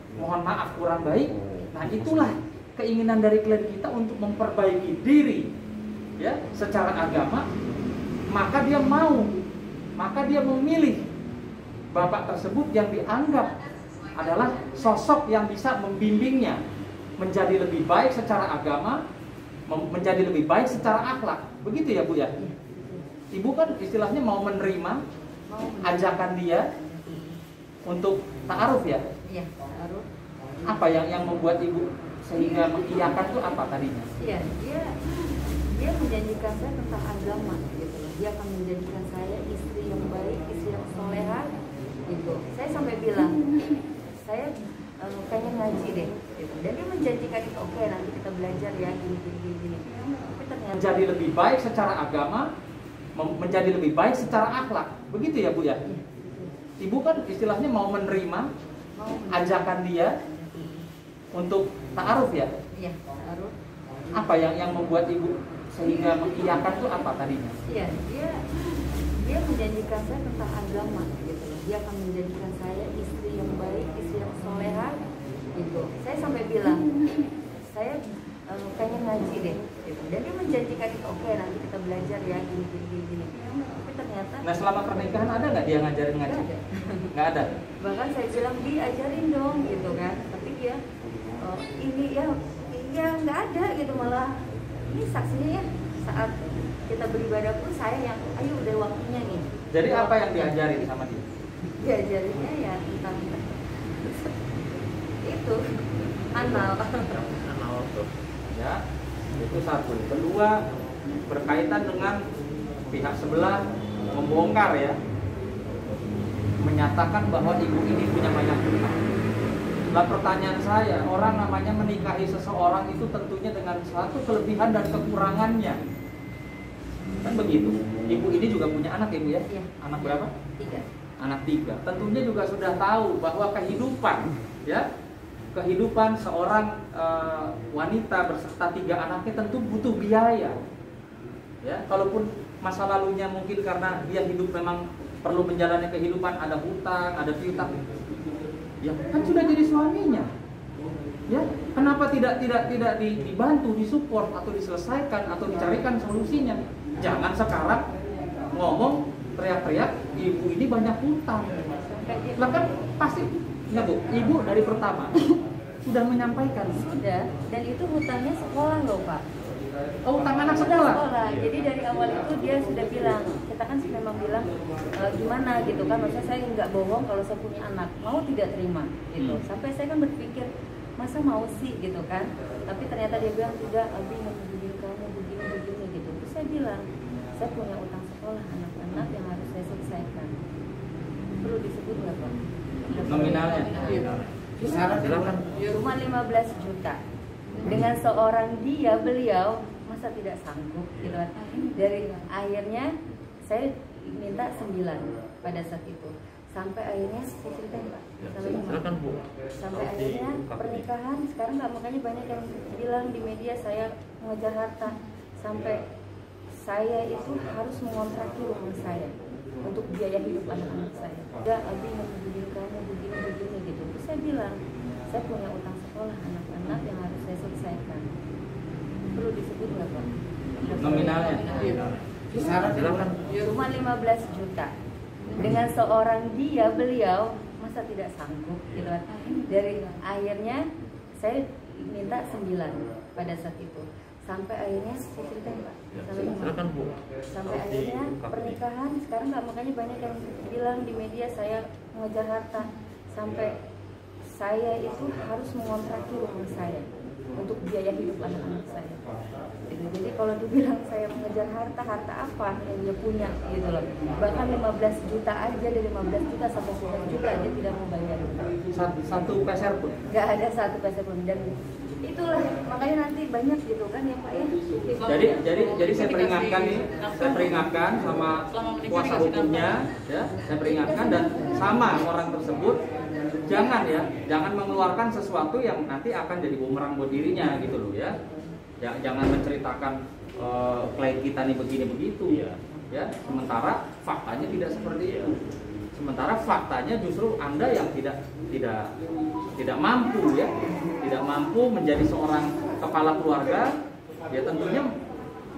mohon maaf kurang baik, nah itulah keinginan dari klien kita untuk memperbaiki diri ya secara agama, maka dia mau, maka dia memilih bapak tersebut yang dianggap adalah sosok yang bisa membimbingnya menjadi lebih baik secara agama, menjadi lebih baik secara akhlak. Begitu ya Bu ya? Ibu kan istilahnya mau menerima ajakan dia untuk ta'aruf ya. iya taruh Apa yang yang membuat Ibu sehingga mengiyakan itu apa tadinya? iya dia dia menjanjikan saya tentang agama gitu dia akan menjadikan saya istri yang baik istri yang soleha gitu saya sampai bilang saya eh, pengen ngaji deh gitu dan dia menjanjikan itu oke nanti kita belajar ya gini gini gini, gini. tapi ternyata Menjadi lebih baik secara agama, menjadi lebih baik secara akhlak. Begitu ya Bu ya? Ibu kan istilahnya mau menerima ajakan dia untuk ta'aruf ya. iya taruh Apa yang yang membuat Ibu sehingga mengiyakan itu apa tadinya? Iya, dia dia menjanjikan saya tentang agama gitu. Dia akan menjadikan saya istri yang baik, istri yang soleha gitu. Saya sampai bilang saya eh, pengen ngaji deh gitu. Dan dia menjanjikan itu oke nanti kita belajar ya gini gini gini. gini. Tapi ternyata Nah selama pernikahan ada nggak dia ngajarin ngaji? nggak ada. Ada. Bahkan saya bilang diajarin dong gitu kan. Tapi dia oh, ini ya ya nggak ada gitu malah ini saksinya ya saat kita beribadah pun saya yang ayo udah waktunya nih Jadi Udah apa yang diajarin sama dia? Diajarinnya ya tentang itu anal Ya, itu satu. Kedua berkaitan dengan pihak sebelah membongkar ya, menyatakan bahwa ibu ini punya banyak hutang. Lah pertanyaan saya, orang namanya menikahi seseorang itu tentunya dengan satu kelebihan dan kekurangannya. Kan begitu. Ibu ini juga punya anak ibu ya? Iya. Anak berapa? tiga anak tiga. Tentunya juga sudah tahu bahwa kehidupan ya kehidupan seorang eh, wanita berserta tiga anaknya tentu butuh biaya. Ya kalaupun masa lalunya mungkin karena dia hidup memang perlu menjalani kehidupan ada hutang ada piutang ya kan sudah jadi suaminya. Ya kenapa tidak tidak tidak di- dibantu disupport atau diselesaikan atau dicarikan solusinya? Jangan sekarang ngomong teriak-teriak ibu ini banyak hutang. Lah kan pasti ya bu ibu dari pertama sudah menyampaikan. Sudah dan itu hutangnya sekolah loh pak. Oh hutang anak Sudah sekolah? jadi dari awal itu dia sudah bilang kita kan memang bilang "E, gimana gitu kan maksudnya saya nggak bohong kalau saya punya anak mau tidak terima gitu. Hmm. sampai saya kan berpikir masa mau sih? gitu kan. Tapi ternyata dia bilang tidak Abi begini kamu begini begini gitu. Terus saya bilang saya punya utang sekolah anak-anak yang harus saya selesaikan. Perlu disebut pak? Nominalnya? Silakan. Cuma 15 juta. Dengan seorang dia beliau masa tidak sanggup gitu kan? Dari akhirnya saya minta 9 pada saat itu. Sampai akhirnya saya ceritain pak. Sampai lima. silakan bu. Sampai akhirnya pernikahan sekarang nggak makanya banyak yang bilang di media saya mengejar harta. Sampai saya itu harus mengontraki rumah saya untuk biaya hidup anak-anak saya. Udah abi begini kamu begini begini gitu. Terus saya bilang saya punya utang sekolah anak-anak yang harus saya selesaikan. Perlu disebut nggak pak? Nominalnya? Kisaran silakan. Cuma 15 juta. Dengan seorang dia beliau masa tidak sanggup gitu kan? Dari akhirnya saya minta 9 pada saat itu sampai akhirnya saya ceritain pak. Sampai lima. silakan bu. Sampai akhirnya pernikahan sekarang nggak makanya banyak yang bilang di media saya mengejar harta sampai saya itu harus mengontraki rumah saya untuk biaya hidup anak-anak saya. Gitu. jadi kalau dibilang saya mengejar harta harta apa yang dia punya gitu loh. Bahkan 15 juta aja dari 15 juta sampai 10 juta dia tidak mau bayar. Satu, satu peser pun. nggak ada satu peser pun. Dan itulah makanya nanti banyak gitu kan ya pak ya Jadi jadi jadi saya peringatkan nih, saya peringatkan sama kuasa hukumnya, ya, saya peringatkan dan sama orang tersebut jangan ya, jangan mengeluarkan sesuatu yang nanti akan jadi bumerang buat dirinya gitu loh ya. Ya, jangan menceritakan klien kita nih begini begitu ya. Ya, sementara faktanya tidak seperti itu. Sementara faktanya justru Anda yang tidak tidak tidak mampu ya, tidak mampu menjadi seorang kepala keluarga, ya tentunya